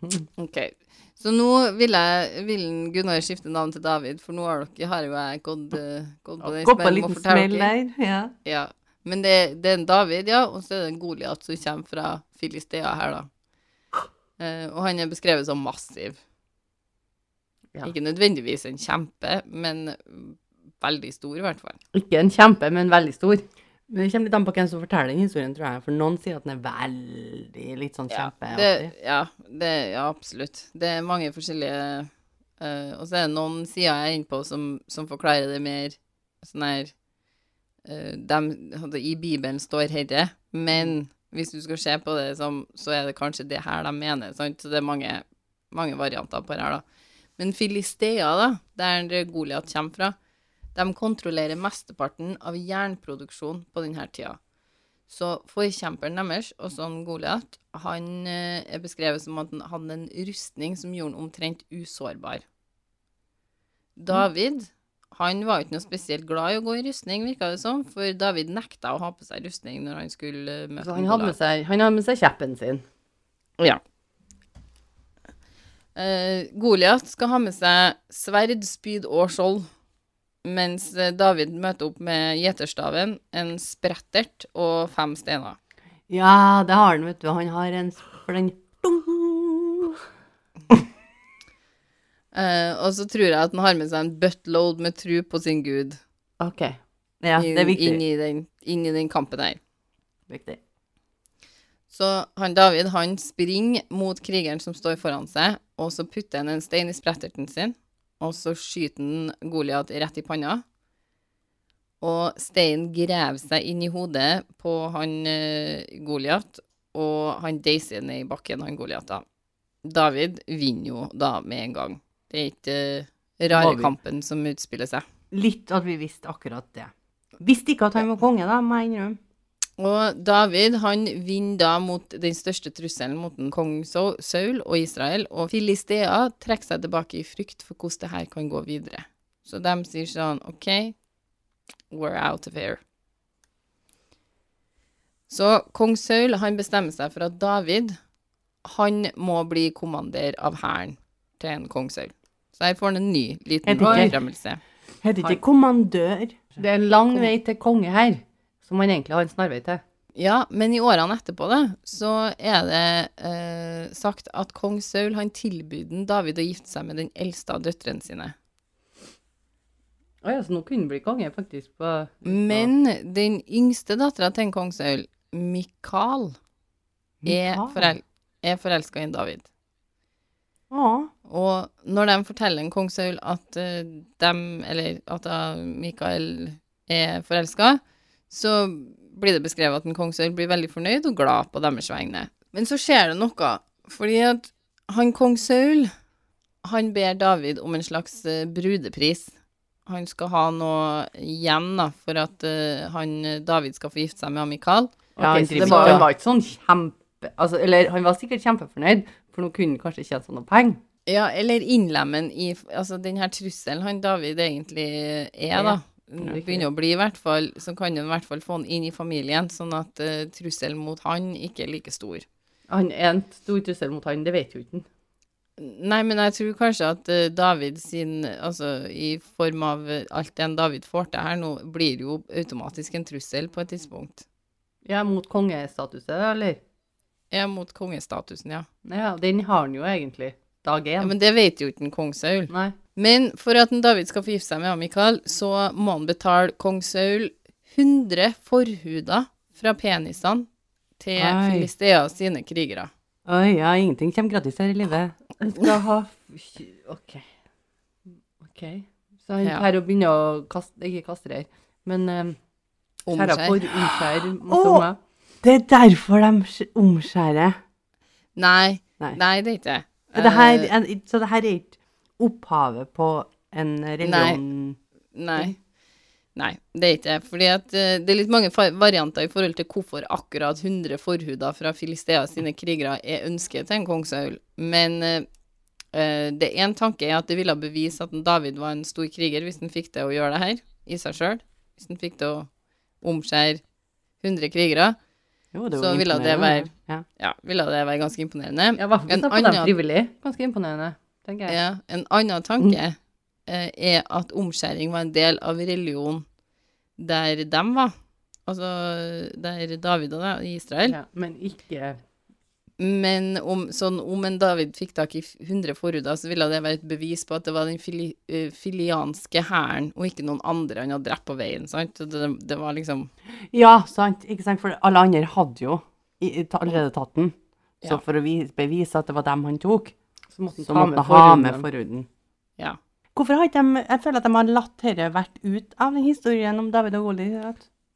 Ok, så nå vil, jeg, vil Gunnar skifte navn til David, for nå har dere har jo jeg gått, eh, gått på den Gå på smellen en med å liten fortelle smell dere. der. Ja. Ja. Men det, det er en David, ja, og så er det en Goliat som kommer fra Filistea her, da. Eh, og han er beskrevet som massiv. Ja. Ikke nødvendigvis en kjempe, men veldig stor, i hvert fall. Ikke en kjempe, men veldig stor. Men Det kommer litt an på hvem som forteller den historien, tror jeg. For noen sier at den er veldig litt sånn kjempe. det, ja, det, ja, absolutt. Det er mange forskjellige eh, Og så er det noen sider jeg er inne på som, som forklarer det mer sånn her eh, dem, altså, I Bibelen står herre, men hvis du skal se på det som Så er det kanskje det her de mener, sant? Så det er mange, mange varianter på det her, da. Men Filistea, da, der Goliat kommer fra, de kontrollerer mesteparten av jernproduksjon på denne tida. Så forkjemperen deres, også han Goliat, han eh, er beskrevet som at han hadde en rustning som gjorde han omtrent usårbar. David, han var ikke noe spesielt glad i å gå i rustning, virka det som, for David nekta å ha på seg rustning når han skulle eh, møte Så han hadde med Goliat. seg, han hadde med seg kjeppen sin. Ja. Eh, Goliat skal ha med seg sverd, spyd og skjold, mens eh, David møter opp med gjeterstaven, en sprettert og fem steiner. Ja, det har han, vet du. Han har en s- For den Dung! Eh, og så tror jeg at han har med seg en buttload med tru på sin gud Ok. Ja, inn, det er viktig. inn, i den, inn i den kampen her. viktig. Så han David han springer mot krigeren som står foran seg, og så putter han en stein i spretterten sin, og så skyter han Goliat rett i panna. Og steinen graver seg inn i hodet på han eh, Goliat, og han deiser ned i bakken, han Goliat, da. David vinner jo da med en gang. Det er ikke eh, rare David. kampen som utspiller seg. Litt at vi visste akkurat det. Visste ikke at han var konge, da, må jeg innrømme. Og David han vinner da mot den største trusselen mot en kong Sau- Saul og Israel, og Filistea trekker seg tilbake i frykt for hvordan det her kan gå videre. Så de sier sånn OK, we're out of here. Så kong Saul han bestemmer seg for at David han må bli kommander av hæren til en kong Saul. Så her får han en ny liten Jeg tenker- innrømmelse. Heter ikke kommandør? Det er en lang vei til konge her, som han egentlig har en snarvei til. Ja, men i årene etterpå det, så er det eh, sagt at kong Saul han tilbød den David å gifte seg med den eldste av døtrene sine. Å ja, så nå kunne han bli konge, faktisk. På, Men den yngste dattera til en kong Saul, Mikael, er, Mikael? forel er forelska i en David. Ja. Og når de forteller en kong Saul at eh, dem, eller at da Mikael er forelska, så blir det beskrevet at en kong Saul blir veldig fornøyd og glad på deres vegne. Men så skjer det noe, fordi at han kong Saul, han ber David om en slags eh, brudepris. Han skal ha noe igjen da, for at eh, han, David skal få gifte seg med han Mikael. ja, Ok, han, så det det var, var- han var ikke sånn kjempe... Altså, eller han var sikkert kjempefornøyd, for nå kunne han kanskje tjene seg noe penger. Ja, eller innlemmen i altså, den her trusselen han David egentlig er, da. riktig. Begynner å bli, i hvert fall. Så kan han i hvert fall få han inn i familien, sånn at eh, trusselen mot han ikke er like stor. Han er en stor trussel mot han, det vet jo ikke han. Nei, men jeg tror kanskje at eh, David sin Altså i form av eh, alt det en David får til her nå, blir jo automatisk en trussel på et tidspunkt. Ja, mot kongestatuset, eller? Ja, mot kongestatusen, ja. Ja, den har han jo egentlig. Dag ja. én. Men det vet jo ikke en kong Saul. Nei. Men for at en David skal få gifte seg med han Mikael, så må han betale kong Saul 100 forhuder fra penisene til Oi. Filistea sine krigere. Oi, ja, ingenting kommer gratis her i livet. Han skal ha OK. OK. Så han Ja. her å begynne å kaste Ikke kastrere, men um, skjære Omskjær. for omskjære masse Å! unger. Det er derfor de sk- omskjærer. Nei, Nei. nei, det er ikke det. Er Det her, Eh, er, så det her er ikke opphavet på en religion? Nei. Nei, det er ikke det. Fordi at eh, det er litt mange fa- varianter i forhold til hvorfor akkurat 100 forhuder fra Filistea sine krigere er ønsket til en kong Saul. Men eh, eh, det er en tanke er at det ville bevise at en David var en stor kriger hvis han fikk til å gjøre det her i seg sjøl. Hvis han fikk til å omskjære 100 krigere, Jo, det er jo Så ville det imponerende, være- Ja. ja, ville det være ganske imponerende. Ja, i hvert En fall hvis de får dem annen- frivillig. Ganske imponerende, tenker jeg. Ja, en annen tanke eh, er at omskjæring var en del av religion der dem var. Altså der David og da, i Israel. Ja, men ikke Men om, sånn, om en David fikk tak i 100 forhuder, så ville det være et bevis på at det var den fili, eh, filianske hæren, og ikke noen andre han hadde drept på veien. sant? Så Det, det var liksom ja, sant. Ikke sant? For alle andre hadde jo i- i- ta- allerede tatt den. Ja. Så for å vi- bevise at det var dem han tok, Så måtte så han ta måtte med han ha med forhuden. forhuden. Ja. Hvorfor har ikke de Jeg føler at de har latt dette vært ut av den historien om David og Goliat.